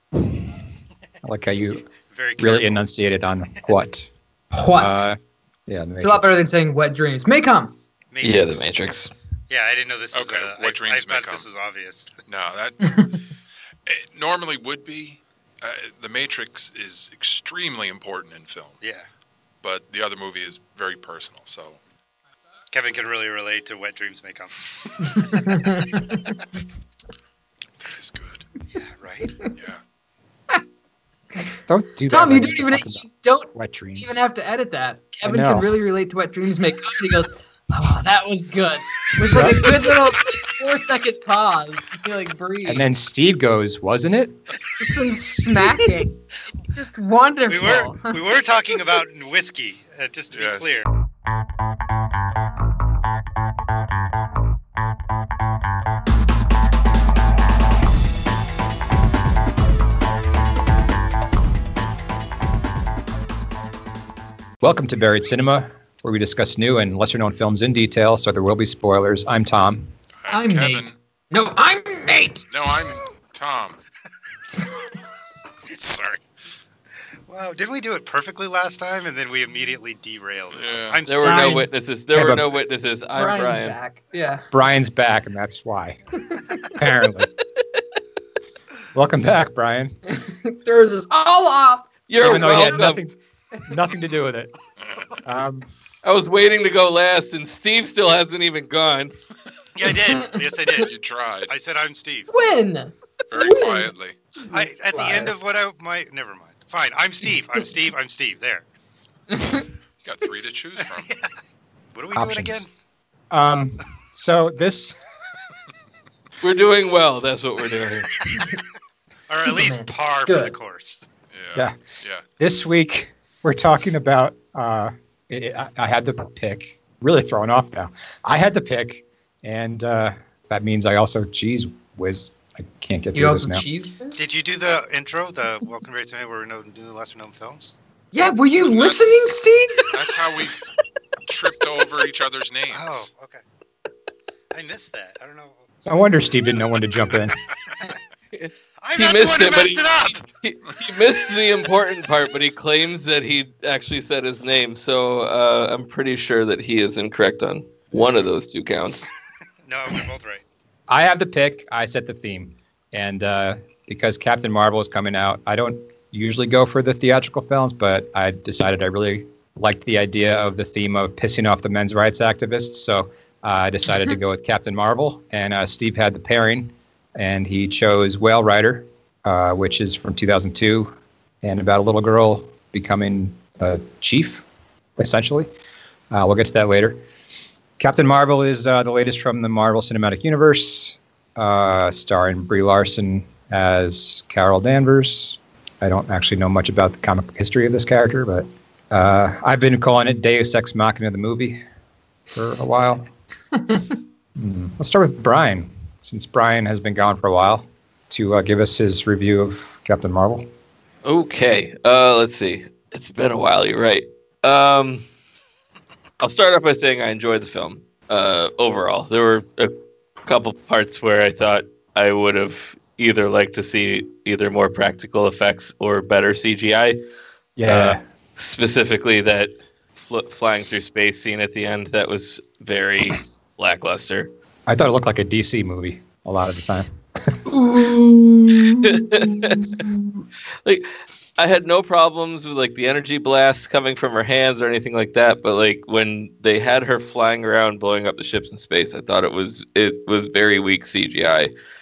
I like how you Very careful. really enunciated on what. What? Uh, yeah, it's a lot better than saying What Dreams May Come. Matrix. Yeah, the Matrix. Yeah, I didn't know this. Okay, is, uh, what I, dreams I thought may this come. was obvious. No, that it normally would be. Uh, the Matrix is extremely important in film, Yeah, but the other movie is very personal. So Kevin can really relate to "Wet Dreams May Come." that is good. Yeah, right. Yeah. Don't do that. Tom, you when don't you're even talking you don't about wet dreams. even have to edit that. Kevin know. can really relate to What Dreams May Come. He goes, "Oh, that was good." With like a good little four second pause, you like breathe. and then Steve goes, wasn't it? Just some smacking. Just wonderful. We were we were talking about whiskey. Uh, just to Yes. be clear, Welcome to Buried Cinema, where we discuss new and lesser known films in detail, so there will be spoilers. I'm Tom. I'm Uh, Kevin. Nate. No, I'm Nate. No, I'm Tom. Sorry. wow, did we do it perfectly last time? And then we immediately derailed. it. Yeah. I'm There were no Brian. witnesses. There Yeah, were but- no witnesses. I'm Brian's Brian. back. Yeah. Brian's back, and that's why. Apparently. Welcome back, Brian. Throws us all off. You're even though he had welcome. nothing, nothing to do with it. Um, I was waiting to go last, and Steve still hasn't even gone. Yeah, I did. Yes, I did. You tried I said I'm Steve. When? very Really? quietly. I, at the end Right. of what I my never mind. Fine, I'm Steve. I'm Steve. I'm Steve. There. You got three to choose from. What are we Options. doing again? um, so this We're doing well. That's what we're doing. Or at least Superman. par for Good. the course. Yeah. yeah, Yeah. this week we're talking about. Uh, i I, I had the pick. Really thrown off now. I had the pick, and uh, that means I also geez whiz. I can't get You through this also now. cheese? Did you do the intro, the Welcome to Great Cinema, where we know do the lesser known films? Yeah, were you That's- listening, Steve? That's how we tripped over each other's names. Oh, okay. I missed that. I don't know. I wonder Steve didn't know when to jump in. I'm He not the missed one who it, but messed he- it up. he, he missed the important part, but he claims that he actually said his name. So uh, I'm pretty sure that he is incorrect on one of those two counts. No, we're both right. I have the pick. I set the theme, and uh, because Captain Marvel is coming out, I don't usually go for the theatrical films, but I decided I really liked the idea of the theme of pissing off the men's rights activists, so uh, I decided to go with Captain Marvel. And uh, Steve had the pairing, and he chose Whale Rider, uh, which is from 2002, and about a little girl becoming a chief, essentially. Uh, we'll get to that later. Captain Marvel is uh, the latest from the Marvel Cinematic Universe, uh, starring Brie Larson as Carol Danvers. I don't actually know much about the comic book history of this character, but uh, I've been calling it Deus Ex Machina the movie for a while. Hmm. Let's start with Brian, since Brian has been gone for a while, to uh, give us his review of Captain Marvel. Okay. Uh, let's see. It's been a while. You're right. Um, I'll start off by saying I enjoyed the film uh, overall. There were a couple parts where I thought I would have either liked to see either more practical effects or better CGI. Uh, Yeah. Specifically, that fl- flying through space scene at the end that was very lackluster. I thought it looked like a DC movie a lot of the time. like I had no problems with like the energy blasts coming from her hands or anything like that, but like when they had her flying around blowing up the ships in space, I thought it was it was very weak CGI.